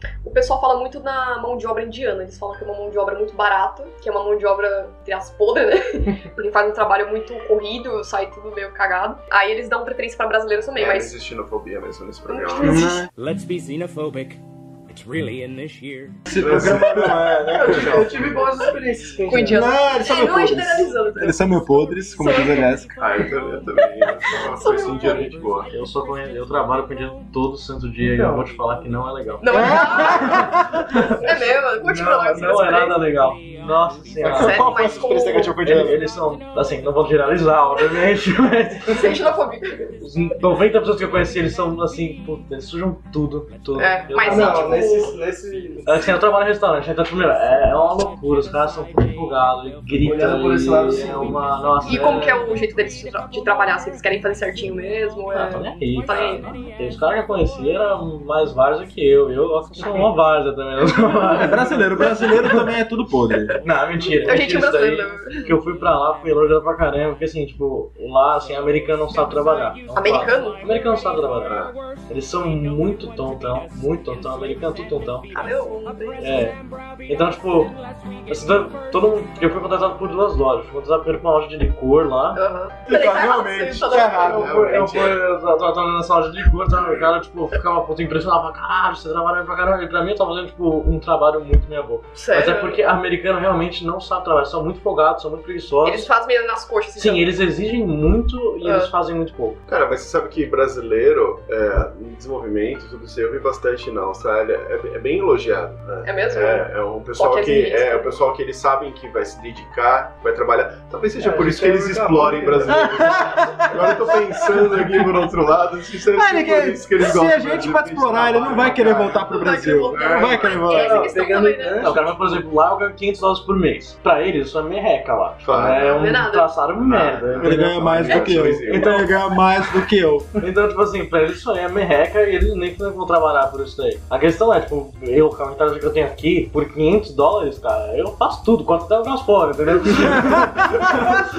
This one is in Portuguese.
O pessoal fala muito na mão de obra indiana, eles falam que é uma mão de obra muito barata, que é uma mão de obra, entre as podre, né? Porque faz um trabalho muito corrido, sai tudo meio cagado. Aí eles dão preferência pra brasileiros também, É, não mas existe xenofobia mesmo nesse programa. né? Né? Let's be xenophobic. It's really in this year. Esse programa não é, né? Eu tive boas experiências com com indiano. Não, eles são É, meio não é podres. generalizando, tá? Eles são meio podres, como diz a Jéssica. Ah, eu também. Eu também. Eu sou uma coisa indiana, gente boa. Eu só conheço, eu trabalho com dinheiro todo santo dia e eu Então. vou te falar que não é legal. Não é. é mesmo, continua lá. Não, não é nada legal. Nossa senhora. Sério, Qual foi a mas sua experiência negativa com o É, dinheiro? Eles são, assim, não vou generalizar, obviamente, mas Sem xenofobia. os 90 pessoas que eu conheci, eles são assim, puta, eles sujam tudo, tudo. É, Eu- mas Ah, sim, não, tipo- nesse, nesse... Assim, eu trabalho em restaurante, então, primeiro, é é uma loucura, os caras são tudo empolgados, e gritam, Olhando por esse e lado, sim. é uma, nossa... E como é- que é o jeito deles de, tra- de trabalhar? Se eles querem fazer certinho mesmo? Ah, tô nem É... aí, Tá cara. nem Tem Os caras que eu conheci eram mais várzea que eu, eu eu sou uma várzea também. eu sou uma É várzea. brasileiro, brasileiro também é tudo podre. Não, mentira. É o mentira jeitinho isso daí. brasileiro. né? que eu fui pra lá, fui elogiado pra caramba, porque assim, tipo, lá, assim, americano não sabe trabalhar. Não Americano? sabe. Americano não sabe trabalhar. Eles são muito tontão, muito tontão, americano é tudo tontão. Ah, meu, não tem- É. Então, tipo, assim, todo- todo mundo. Eu fui contratado por duas lojas. Fui contratado primeiro pra uma loja de licor lá. Aham. Então, Ele Peraí, tá tá realmente, errado, É um Eu tá errado. fui, eu fui, eu tava- tava tava nessa loja de licor, tava, o cara, tipo, ficava puto impressionado, falava, caralho, você trabalha pra caramba. E pra mim, eu tava fazendo, tipo, um trabalho muito meia boca. Sério? Mas é porque americano realmente não sabe trabalhar, são muito folgados, são muito preguiçosos. Eles fazem meio nas coxas. assim, Sim, então. eles exigem muito e Ah. eles fazem muito pouco. Cara, mas você sabe que brasileiro, é, em desenvolvimento, tudo isso, eu vi bastante na Austrália, é, é bem elogiado, né? É mesmo? É, é um pessoal né? Qualquer que serviço. é o pessoal que eles sabem que vai se dedicar, vai trabalhar. Talvez seja É, por a isso que gente eles é explorem muito amor, brasileiros. Agora eu tô pensando aqui por outro lado, se isso é Ah, ele por quer- isso que eles se gostam né? a do gente Brasil, pode porque explorar, ele não vai querer voltar pro Brasil. Não vai querer voltar. Pegando- né? Não, é o né? cara vai, por exemplo, lá eu ganho 500 dólares por mês. Pra ele, isso é merreca lá. Claro. É Não é um nada. tá. traçado merda. Ele ganha mais do que eu. Então ele ganha mais do que eu. Então, tipo assim, pra eles isso aí é merreca e eles nem vão trabalhar por isso daí. A questão é, tipo, eu, com a mentalidade que eu tenho aqui, por 500 dólares, cara, eu faço tudo, quanto até o gás fora, entendeu?